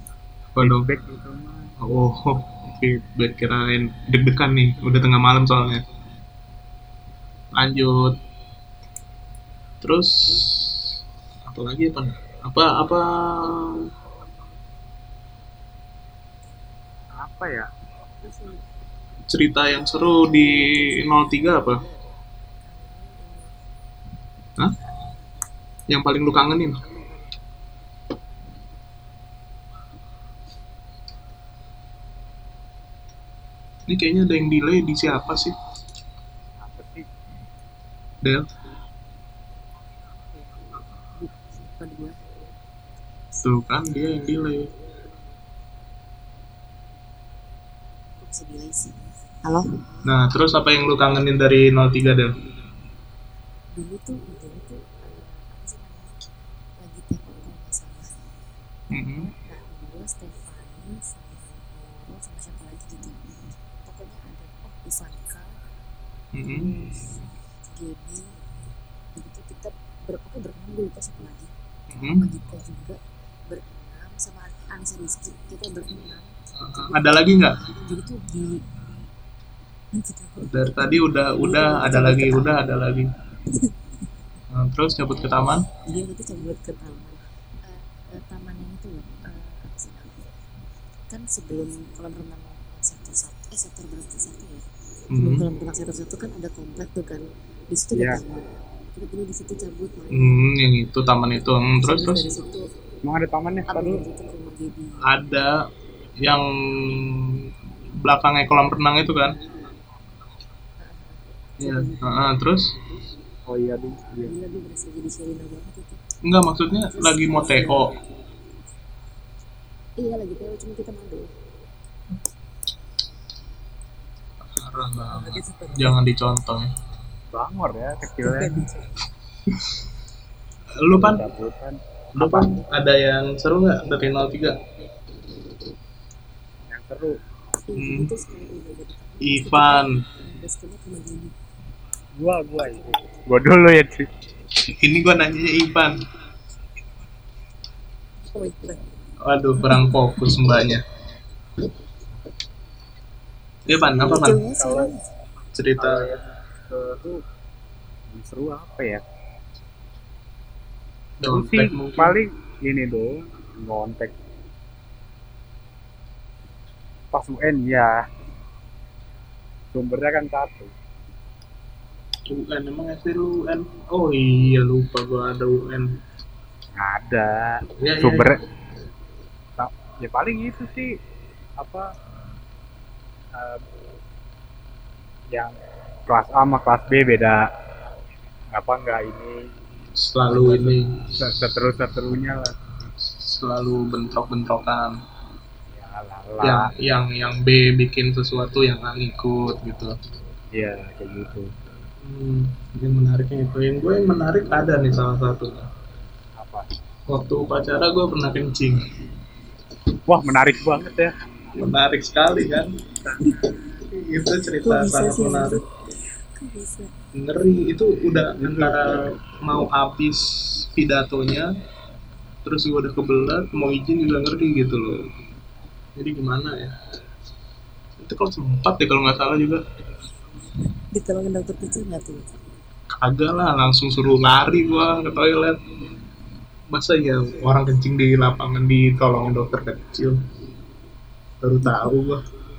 Waduh. back itu mah Oh, feedback kirain deg-degan nih, udah tengah malam soalnya. Lanjut. Terus apa lagi apa? Apa apa apa ya terus ini cerita yang seru di 03 apa? Hah? Yang paling lu kangenin? Ini kayaknya ada yang delay di siapa sih? apa sih Del? bukan gue Tuh kan dia yang delay. kok bisa delay sih halo Nah, terus apa yang lu kangenin dari 03 Del? dulu tuh dulu tuh eh, apa sih namanya lagi telepon kalau nggak salah Nah, gue Stefani sama Noro sama siapa lagi gitu. Pokoknya ada oh Ivanka, Mm-mm. Gaby, itu kita ber, pokoknya berenam gue lupa siapa lagi. Mm-mm. Sama Gita juga berenam sama Anissa Rizky kita berenam. Ada lagi nggak? Jadi tuh di ini gitu. Dari tadi udah udah ada lagi, udah ada lagi. Nah, terus nyebut ke taman? Dia itu coba ke taman. Eh, eh, taman yang itu loh, eh, apa sih namanya? Kan sebelum kolam renang yang sektor satu, eh sektor berapa satu ya? Sebelum Mm-mm. kolam renang sektor satu kan ada komplek tuh kan. Di situ Mm-hmm. Iya. Mm, ada taman. Kita dulu di situ cabut main. Hmm, yang itu taman itu. Hmm, terus terus dari situ emang ada tamannya apa Ntar dulu gitu ke rumah Gaby. ada yang belakangnya kolam renang itu kan? Iya. Heeh, terus oh iya ding iya Gila gue berasa jadi Sherina banget itu Enggak maksudnya lagi mau TO. Iya lagi TO cuma kita madu Parah banget. Jangan dicontoh ya. bangor ya kecilnya Lu pan, cabutan lu pan ada yang seru nggak dari 03? yang seru Hmm. Iya, Itu sekali udah jadi Ivan, Basketnya cuma gini gua gua itu gua dulu ya sih ini gua nanyanya Ivan. Oh iya Waduh, kurang fokus mbaknya. Iya pan, apa pan? Jauhnya seru Kalau- Cerita ya. seru seru apa ya Seru sih contek mungkin. paling ini doang ngontek pas UN ya sumbernya kan satu UN emang SD lu UN. Oh iya lupa gua ada UN. ada Ya, ya, sumbernya ya. Nah, ya paling itu sih apa eh, yang kelas A sama kelas B beda apa enggak ini Selalu ini seteru seterunya lah selalu bentrok-bentrokan. ya yang yang lala yang B bikin sesuatu yang A ikut gitu. ya kayak gitu Hmm, yang menariknya itu yang gue yang menarik ada nih salah satu. apa Waktu upacara gue pernah kencing. wah menarik banget ya Menarik sekali kan? itu Kok cerita bisa sangat sih Mas? menarik. Kok bisa Ngeri itu udah antara mau habis pidatonya terus gue udah kebelet mau izin juga ngeri gitu loh jadi gimana ya itu kalau sempat deh kalau nggak salah juga Ditolongin dokter kecil nggak tuh kagak lah langsung suruh lari gua ke toilet masa ya orang kencing di lapangan ditolongin dokter kecil baru tahu gua